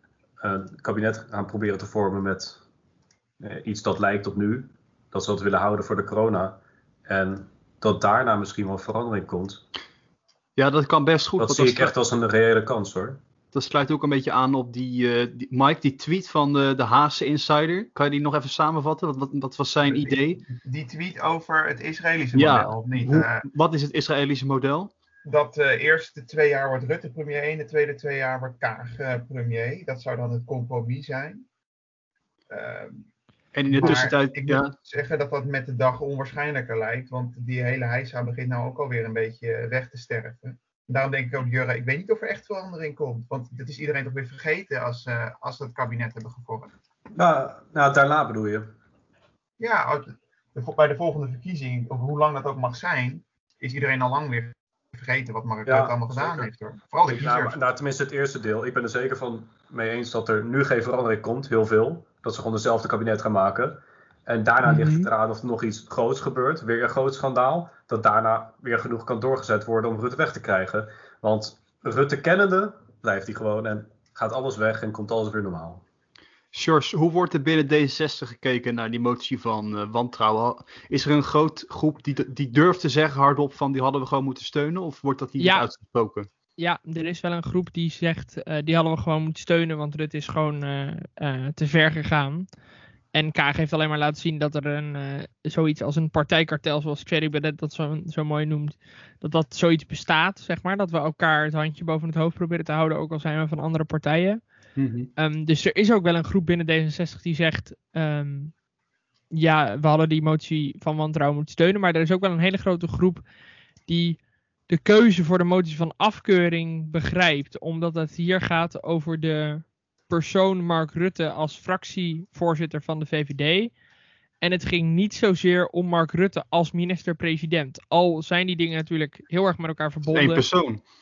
een kabinet gaan proberen te vormen met eh, iets dat lijkt op nu. Dat ze dat willen houden voor de corona. En dat daarna misschien wel verandering komt. Ja, dat kan best goed. Dat zie ik echt als een reële kans hoor. Dat sluit ook een beetje aan op die, die Mike, die tweet van de, de Haase Insider. Kan je die nog even samenvatten? Wat, wat, wat was zijn idee? Die, tweet over het Israëlische model, of niet? Hoe, wat is het Israëlische model? Dat de eerste twee jaar wordt Rutte premier en de tweede twee jaar wordt Kaag premier. Dat zou dan het compromis zijn. Ehm, en in de tussentijd. Ik ja. moet zeggen dat dat met de dag onwaarschijnlijker lijkt. Want die hele heisa begint nou ook alweer een beetje weg te sterven. Daarom denk ik ook, Jurre, ik weet niet of er echt verandering komt. Want dit is iedereen toch weer vergeten als, uh, als we het kabinet hebben gevormd. Nou, nou, daarna bedoel je? Ja, bij de volgende verkiezing, of hoe lang dat ook mag zijn, is iedereen al lang weer vergeten wat Mark ja, allemaal gedaan heeft hoor. Vooral de kiezers. Nou, nou, tenminste het eerste deel. Ik ben er zeker van mee eens dat er nu geen verandering komt, heel veel. Dat ze gewoon dezelfde kabinet gaan maken. En daarna mm -hmm. ligt het eraan of er nog iets groots gebeurt. Weer een groot schandaal. Dat daarna weer genoeg kan doorgezet worden om Rutte weg te krijgen. Want Rutte kennende blijft hij gewoon en gaat alles weg en komt alles weer normaal. Sjors, hoe wordt er binnen D66 gekeken naar die motie van uh, wantrouwen? Is er een groot groep die, die durft te zeggen hardop van die hadden we gewoon moeten steunen? Of wordt dat hier ja. uitgesproken? Ja, er is wel een groep die zegt uh, die hadden we gewoon moeten steunen, want Rutte is gewoon uh, te ver gegaan. En Kaag heeft alleen maar laten zien dat er een, zoiets als een partijkartel, zoals Thierry Baudet dat zo, zo mooi noemt, dat dat zoiets bestaat, zeg maar. Dat we elkaar het handje boven het hoofd proberen te houden, ook al zijn we van andere partijen. Mhm. Ehm, dus er is ook wel een groep binnen D66 die zegt: ehm, ja, we hadden die motie van wantrouwen moeten steunen. Maar er is ook wel een hele grote groep die de keuze voor de motie van afkeuring begrijpt. Omdat het hier gaat over de persoon Mark Rutte als fractievoorzitter van de VVD. En het ging niet zozeer om Mark Rutte als minister-president. Al zijn die dingen natuurlijk heel erg met elkaar verbonden. Eén persoon.